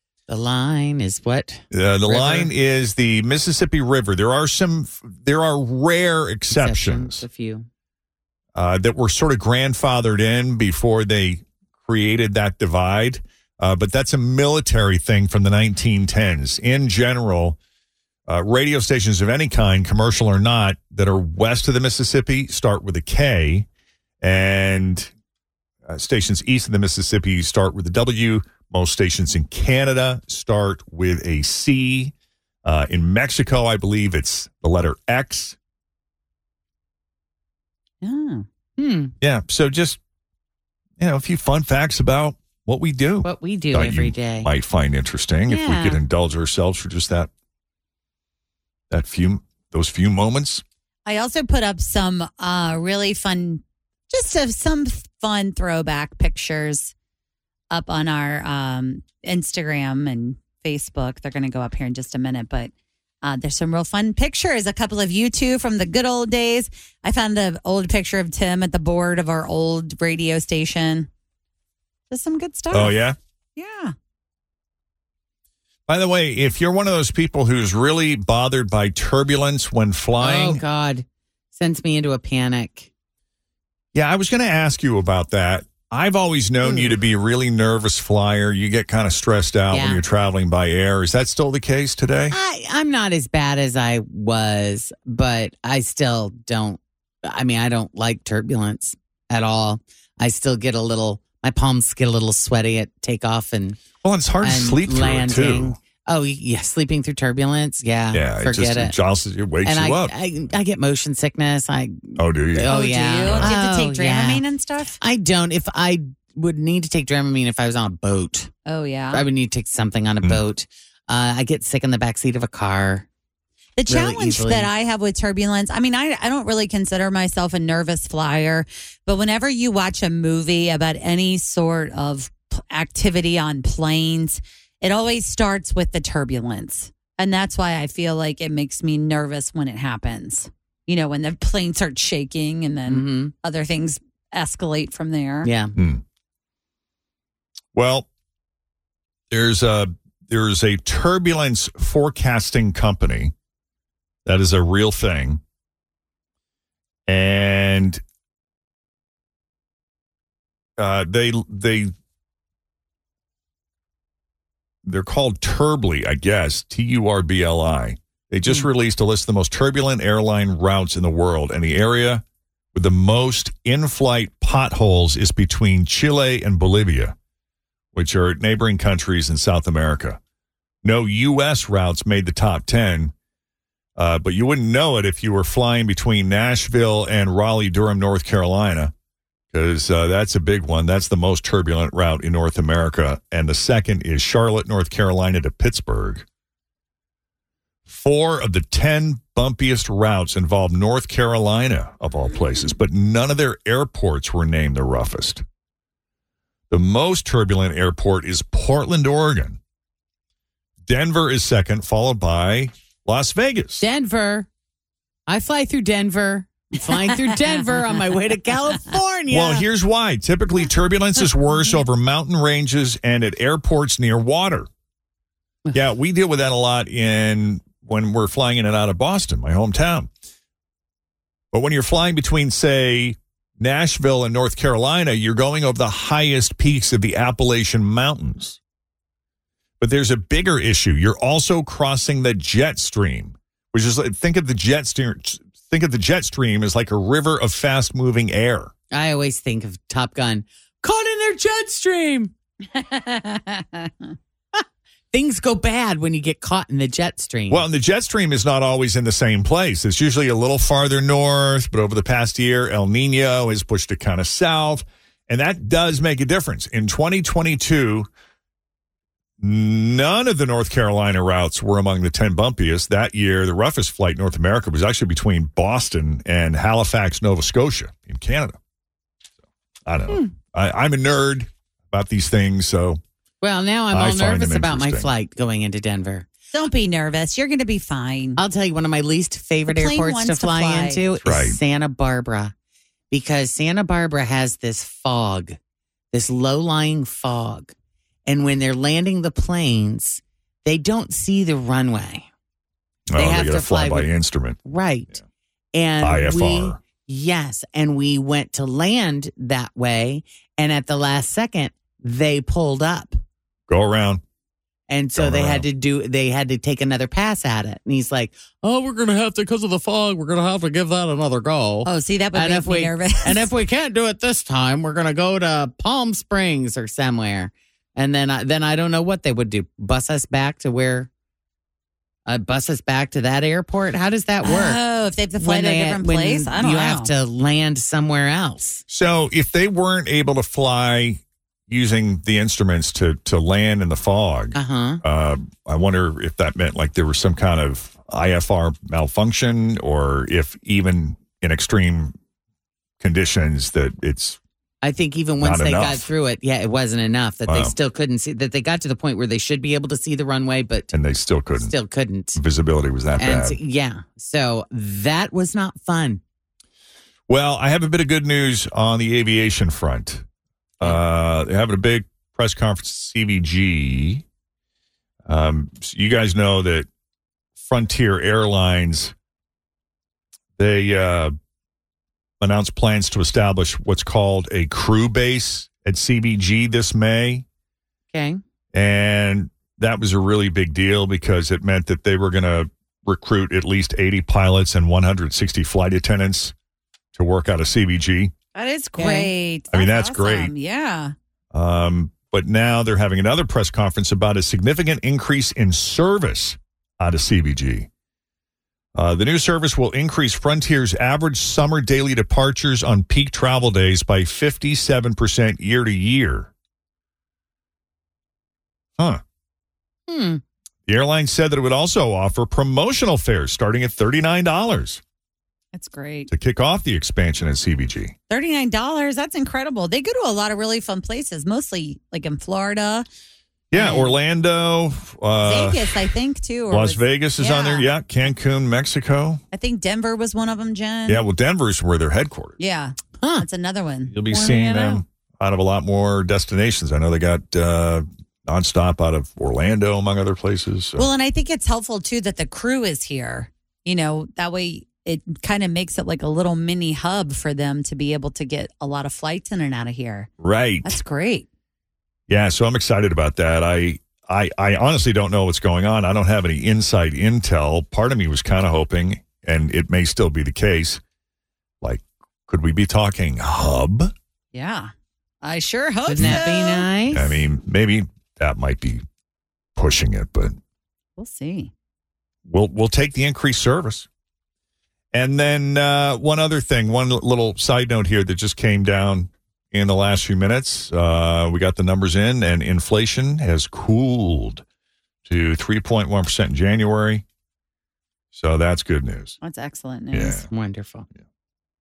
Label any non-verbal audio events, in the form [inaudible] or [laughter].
The line is what? Uh, the River. line is the Mississippi River. There are some, there are rare exceptions A few. uh, that were sort of grandfathered in before they created that divide. Uh, but that's a military thing from the 1910s. In general, uh, radio stations of any kind, commercial or not, that are west of the Mississippi start with a K, and uh, stations east of the Mississippi start with a W. Most stations in Canada start with a C. Uh, in Mexico, I believe it's the letter X. Yeah. Hmm. Yeah. So just you know, a few fun facts about what we do. What we do Thought every you day. might find interesting if Yeah. we could indulge ourselves for just that that few those few moments. I also put up some uh, really fun, just uh, some fun throwback pictures up on our um, Instagram and Facebook. They're going to go up here in just a minute, but uh, there's some real fun pictures. A couple of you two from the good old days. I found an old picture of Tim at the board of our old radio station. Just some good stuff. Oh yeah. Yeah. By the way, if you're one of those people who's really bothered by turbulence when oh flying, God. Sends me into a panic. yeah, I was going to ask you about that. I've always known Hmm. you to be a really nervous flyer. You get kind of stressed out when Yeah. you're traveling by air. Is that still the case today? I, I'm not as bad as I was, but I still don't. I mean, I don't like turbulence at all. I still get a little. My palms get a little sweaty at takeoff and, Well, it's hard and to sleep through it, landing. too. Oh yeah, sleeping through turbulence. Yeah, Yeah, it forget just it. jostles you, wakes and you I, up. I, I get motion sickness. I, oh, do you? Oh, do yeah. you? Do you have to Oh, take Dramamine yeah. and stuff? I don't. If I would need to take Dramamine if I was on a boat, Oh, yeah. I would need to take something on a Mm. boat. Uh, I get sick in the back seat of a car. The really challenge easily. that I have with turbulence, I mean, I, I don't really consider myself a nervous flyer, but whenever you watch a movie about any sort of p- activity on planes, it always starts with the turbulence. And that's why I feel like it makes me nervous when it happens. You know, when the plane starts shaking and then hmm other things escalate from there. Yeah. Hmm. Well, there's a there's a turbulence forecasting company that is a real thing, and uh, they they they're called Turbly, I guess T U R B L I. They just released a list of the most turbulent airline routes in the world, and the area with the most in-flight potholes is between Chile and Bolivia which are neighboring countries in South America. No U.S. routes made the top 10. Uh, but you wouldn't know it if you were flying between Nashville and Raleigh, Durham, North Carolina, because uh, that's a big one. That's the most turbulent route in North America. And the second is Charlotte, North Carolina to Pittsburgh. Four of the 10 bumpiest routes involved North Carolina, of all places, but none of their airports were named the roughest. The most turbulent airport is Portland, Oregon. Denver is second, followed by Las Vegas. Denver. I fly through Denver. I'm flying [laughs] through Denver on my way to California. Well, here's why. Typically, turbulence is worse over mountain ranges and at airports near water. Yeah, we deal with that a lot in when we're flying in and out of Boston, my hometown. But when you're flying between, say, Nashville and North Carolina, you're going over the highest peaks of the Appalachian Mountains. But there's a bigger issue. You're also crossing the jet stream, which is like- think of the jet stream. Think of the jet stream as like a river of fast moving air. I always think of Top Gun. Caught in their jet stream. Things go bad when you get caught in the jet stream. Well, and the jet stream is not always in the same place. It's usually a little farther north, but over the past year, El Nino has pushed it kind of south. And that does make a difference. In 2022, none of the North Carolina routes were among the 10 bumpiest. That year, the roughest flight in North America was actually between Boston and Halifax, Nova Scotia in Canada. So, I don't Hmm. know. I, I'm a nerd about these things. So Well, now I'm I all find them nervous about my interesting. flight going into Denver. [laughs] Don't be nervous. You're going to be fine. I'll tell you one of my least favorite The plane airports wants to to fly, fly. into is That's right. Santa Barbara because Santa Barbara has this fog, this low lying fog. And when they're landing the planes, they don't see the runway. They oh, have gotta to fly by with- instrument. Right. And we- IFR. yes. And we went to land that way. And at the last second, they pulled up. Go around. And so Turn they around. had to do, they had to take another pass at it. And he's like, oh, we're going to have to, because of the fog, we're going to have to give that another go. Oh, see, that would And make if me we- nervous. [laughs] and if we can't do it this time, we're gonna go to Palm Springs or somewhere, and then I, then I don't know what they would do. Bus us back to where? Uh, bus us back to that airport? How does that work? [laughs] Oh, if they have to fly When to a they- different when place, I don't you know. have to land somewhere else. So if they weren't able to fly using the instruments to to land in the fog, Uh huh. uh, I wonder if that meant like there was some kind of IFR malfunction, or if even in extreme conditions that it's I think even once Not they got enough. through it, yeah, it wasn't enough that Wow. they still couldn't see that they got to the point where they should be able to see the runway, but and they still couldn't. still couldn't. Visibility was that And bad. so- yeah, so that was not fun. Well, I have a bit of good news on the aviation front. Uh, they're having a big press conference at CVG. Um, so you guys know that Frontier Airlines they uh, announced plans to establish what's called a crew base at CVG this May. Okay. And that was a really big deal because it meant that they were going to recruit at least 80 pilots and 160 flight attendants to work out of CBG. that is Okay. great. I mean, that's great. awesome. Yeah. Um, but now they're having another press conference about a significant increase in service out of CBG. Uh, the new service will increase Frontier's average summer daily departures on peak travel days by 57% year to year. Huh. Hmm. The airline said that it would also offer promotional fares starting at $39 That's great. to kick off the expansion at CBG. $39. That's incredible. They go to a lot of really fun places, mostly like in Florida, Yeah, Orlando, uh, Vegas, I think, too. or Las was- Vegas is on there. Yeah, Cancun, Mexico. I think Denver was one of them, Jen. Yeah, well, Denver's where they're headquartered. Yeah. Huh. That's another one. You'll be Where seeing they at? them out of a lot more destinations. I know they got uh, nonstop out of Orlando, among other places. So. Well, and I think it's helpful too that the crew is here. You know, that way it kind of makes it like a little mini hub for them to be able to get a lot of flights in and out of here. right. That's great. Yeah, so I'm excited about that. I, I I honestly don't know what's going on. I don't have any inside intel. Part of me was kind of hoping, and it may still be the case. Like, could we be talking hub? Yeah. I sure hope Wouldn't that be so. nice? I mean, maybe that might be pushing it, but We'll see. we'll we'll take the increased service. And then uh, one other thing, one little side note here that just came down in the last few minutes. Uh, we got the numbers in, and inflation has cooled to 3.1 percent in January. So that's good news. That's excellent news. Yeah. Wonderful.